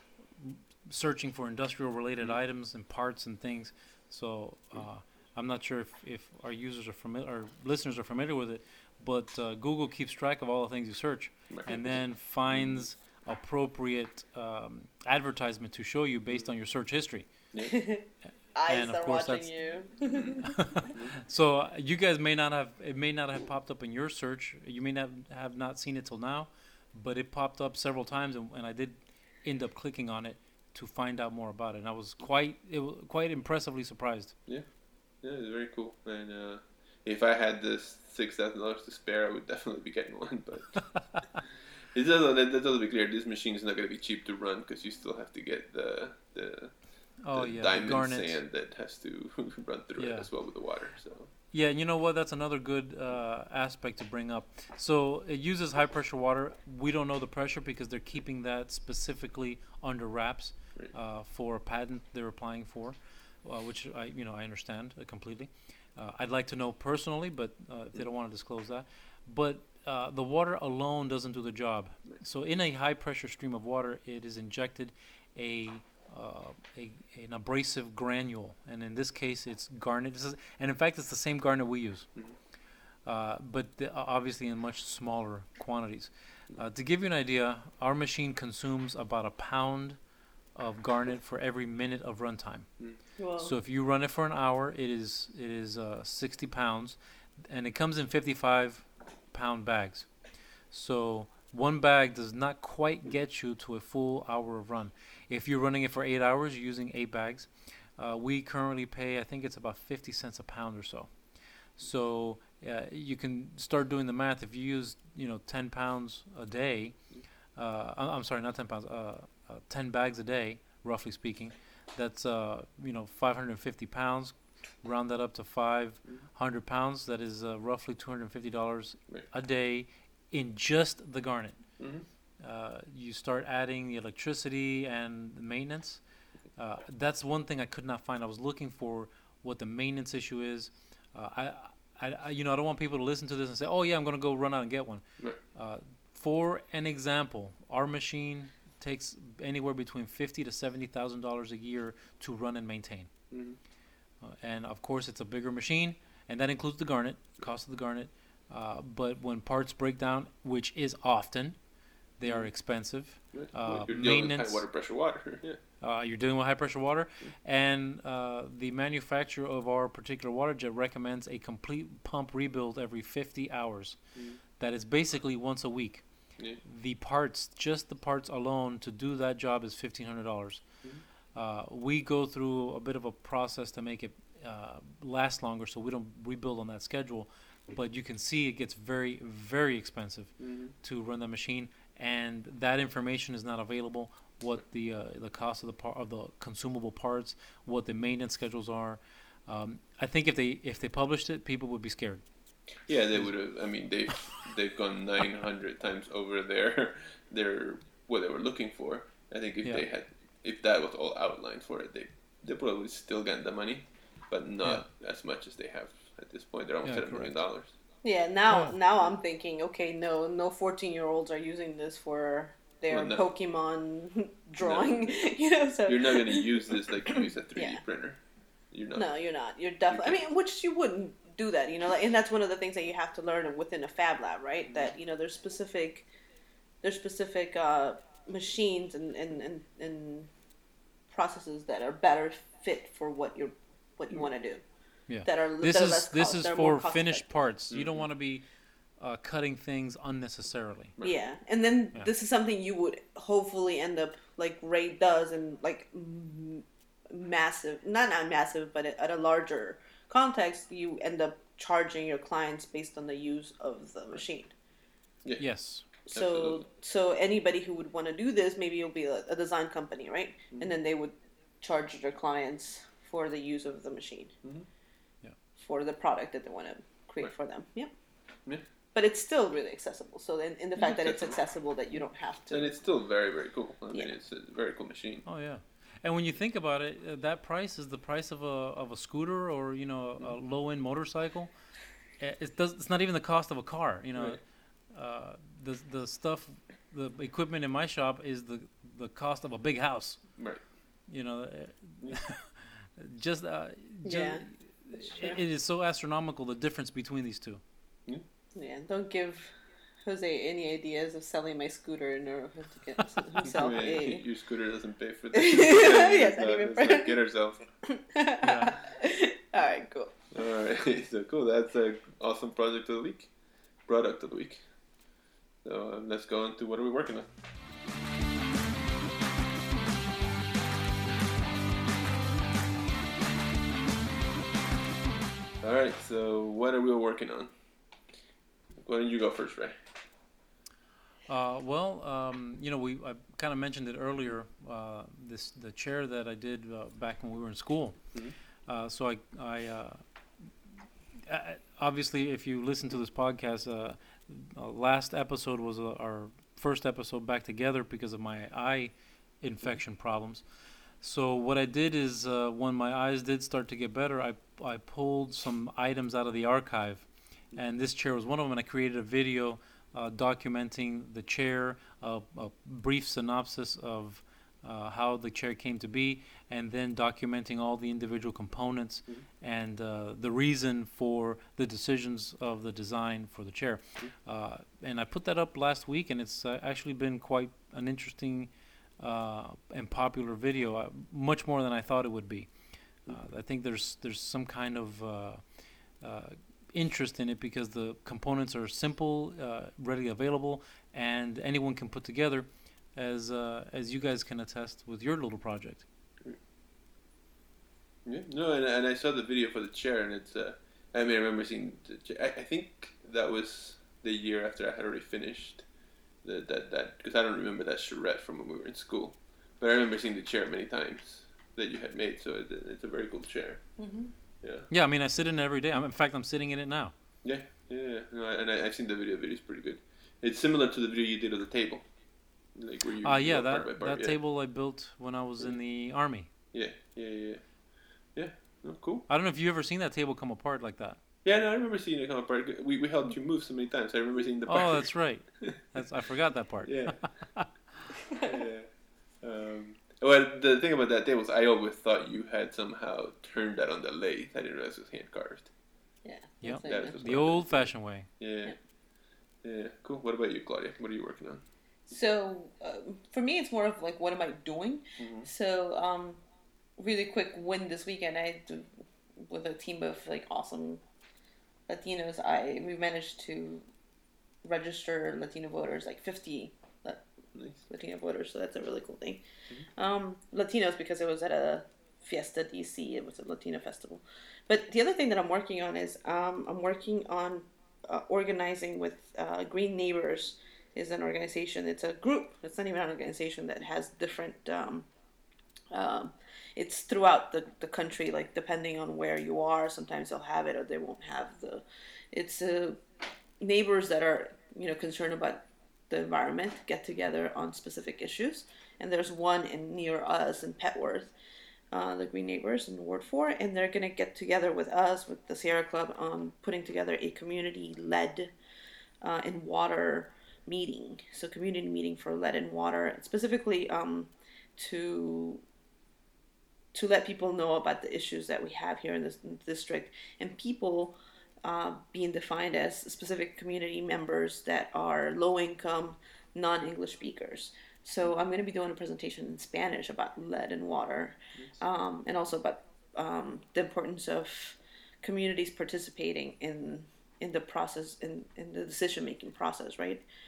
searching for industrial-related Mm-hmm. items and parts and things. So uh, I'm not sure if, if our users are familiar, our listeners are familiar with it, but uh, Google keeps track of all the things you search, Right. and then finds appropriate um, advertisement to show you based on your search history. Eyes And of are course watching you. So uh, you guys may not have it may not have popped up in your search. You may not have not seen it till now, but it popped up several times, and, and I did end up clicking on it to find out more about it. And I was quite it was quite impressively surprised. Yeah, yeah, it's very cool. And uh, if I had this six thousand dollars to spare, I would definitely be getting one. But it doesn't. That doesn't be clear. This machine is not going to be cheap to run because you still have to get the the Oh the yeah, diamond garnet. sand that has to run through it Yeah. as well with the water. So Yeah, and you know what? That's another good uh, aspect to bring up. So it uses high pressure water. We don't know the pressure because they're keeping that specifically under wraps Right. uh, for a patent they're applying for, uh, which I you know I understand uh, completely. Uh, I'd like to know personally, but uh, if they don't want to disclose that, but uh, the water alone doesn't do the job. So in a high pressure stream of water, it is injected a uh, a, an abrasive granule, and in this case, it's garnet. This is, and in fact, it's the same garnet we use, Mhm. uh, but the, obviously in much smaller quantities. Uh, to give you an idea, our machine consumes about a pound of garnet for every minute of runtime. Well, So if you run it for an hour, it is it is uh, 60 pounds, and it comes in 55 pound bags. So one bag does not quite get you to a full hour of run. If you're running it for eight hours, you're using eight bags. Uh, we currently pay, I think it's about 50 cents a pound or so. So uh, you can start doing the math. If you use, you know, 10 pounds a day, uh, I'm sorry, not 10 pounds, uh, uh, 10 bags a day, roughly speaking, that's, uh, you know, 550 pounds. Round that up to 500 pounds. That is uh, roughly $250 Right. a day in just the garnet. Mhm. Uh, you start adding the electricity and the maintenance. Uh, that's one thing I could not find. I was looking for what the maintenance issue is. Uh, I, I, I, you know, I don't want people to listen to this and say, "Oh yeah, I'm going to go run out and get one." Right. Uh, for an example, our machine takes anywhere between fifty to seventy thousand dollars a year to run and maintain. Mhm. Uh, and of course, it's a bigger machine, and that includes the garnet, cost of the garnet. Uh, but when parts break down, which is often, they are expensive. Right. Uh, Well, you're dealing with maintenance- high water pressure water. yeah. Uh, you're dealing with high pressure water, and uh, the manufacturer of our particular water jet recommends a complete pump rebuild every 50 hours. Mhm. That is basically once a week. Yeah. The parts, just the parts alone, to do that job is fifteen hundred dollars. Mhm. Uh, we go through a bit of a process to make it uh, last longer, so we don't rebuild on that schedule. But you can see it gets very, very expensive Mhm. to run the machine, and that information is not available. What the uh, the cost of the par- of the consumable parts, what the maintenance schedules are. Um, I think if they if they published it, people would be scared. Yeah, they would have. I mean, they they've gone nine hundred times over their their what they were looking for. I think if Yeah. they had, if that was all outlined for it, they they probably still got the money, but not as much as they have at this point. They're almost Yeah, at a million dollars. yeah. Now, Yeah. now I'm thinking, okay, no, no 14 year olds are using this for their Well, no. Pokemon drawing. you know, so You're not going to use this like you use a 3D Yeah. printer. You're not. No, you're not. You're definitely. I mean, which you wouldn't do that, you know. Like, and that's one of the things that you have to learn within a fab lab, right? That you know, there's specific, there's specific uh, machines and, and, and, and processes that are better fit for what you're what you want to do. Yeah. That are This that are is less this cost- is that are more for cost finished effective. parts. You don't Mhm. want to be uh, cutting things unnecessarily. Right. Yeah, and then Yeah. this is something you would hopefully end up like Ray does, and like m- massive, not not massive, but at a larger context, you end up charging your clients based on the use of the machine. Yes. So Absolutely. so anybody who would want to do this, maybe it'll be a, a design company, right? Mm-hmm. And then they would charge their clients for the use of the machine, Mhm. Yeah. for the product that they want to create Right. for them. Yeah. Yeah. But it's still really accessible. So in, in the fact that it's accessible. accessible, that you don't have to. And it's still very very cool. I mean, Yeah. it's a very cool machine. Oh yeah. And when you think about it, uh, that price is the price of a of a scooter or you know a, a low end motorcycle. Uh, It does. It's not even the cost of a car. You know, Right. uh, the the stuff, the equipment in my shop is the the cost of a big house. Right. You know, uh, just uh, just, Yeah, it, it is so astronomical the difference between these two. Yeah, don't give Jose any ideas of selling my scooter in order to get himself I mean, a. Your scooter doesn't pay for this. Yes, It's not not- even it's for- not get herself. Yeah. All right, cool. All right, so cool. That's a awesome project of the week, product of the week. So let's go into what are we working on. All right, so what are we working on? Why don't you go first, Ray? Uh, well, um, you know, we I kind of mentioned it earlier. Uh, this the chair that I did uh, back when we were in school. Mhm. Uh, so I, I uh, uh, obviously, if you listen to this podcast, uh, last episode was uh, our first episode back together because of my eye infection problems. So what I did is uh, when my eyes did start to get better, I I pulled some items out of the archive, and this chair was one of them. And I created a video uh, documenting the chair, a brief synopsis of uh, how the chair came to be, and then documenting all the individual components Mhm. and uh, the reason for the decisions of the design for the chair. Uh, and I put that up last week, and it's uh, actually been quite an interesting uh, and popular video, uh, much more than I thought it would be. Uh, I think there's there's some kind of uh, uh, interest in it because the components are simple, uh, readily available, and anyone can put together, as uh, as you guys can attest with your little project. Yeah, no, and, and I saw the video for the chair, and it's. Uh, I mean, I remember seeing. The chair. I, I think that was the year after I had already finished the, that that because I don't remember that charrette from when we were in school, but I remember seeing the chair many times that you had made. So it, it's a very cool chair. Mm-hmm. Yeah, Yeah, I mean, I sit in it every day. I'm, in fact, I'm sitting in it now. yeah, yeah. yeah. No, and I, I've seen the video. The video's pretty good. It's similar to the video you did of the table, like where you. Uh, yeah, go part that by part, that yeah. table I built when I was in the army. Yeah, yeah, yeah, yeah. No, cool. I don't know if you ever seen that table come apart like that. Yeah, no, I remember seeing it come apart. We, we helped you move so many times. I remember seeing the. Part. Oh, that's right. That's I forgot that part. Yeah. yeah. Um, well, the thing about that table is I always thought you had somehow turned that on the lathe. I didn't realize it was hand carved. Yeah. Yep. that's That it. is- The old-fashioned way. Yeah. Yeah. Cool. What about you, Claudia? What are you working on? So um, for me, it's more of like, what am I doing? Mhm. So um, really quick win this weekend. I do, with a team of like awesome Latinos. I we managed to register Latino voters, like fifty Nice. Latino voters. So that's a really cool thing. Um, Latinos because it was at a Fiesta DC. It was a Latino festival. But the other thing that I'm working on is um, I'm working on uh, organizing with uh, Green Neighbors is an organization. It's a group. It's not even an organization that has different. Um, um, it's throughout the, the country, like depending on where you are. Sometimes they'll have it or they won't have the. It's uh, neighbors that are you know concerned about the environment get together on specific issues. And there's one in near us in Petworth, uh, the Green Neighbors in Ward Four, and they're gonna get together with us with the Sierra Club on putting together a community-led uh, and water meeting. So community meeting for lead and water, specifically um, to to let people know about the issues that we have here in this district and people uh, being defined as specific community members that are low income, non English speakers. So I'm going to be doing a presentation in Spanish about lead and water, um, and also about um, the importance of communities participating in in the process in, in the decision making process, right?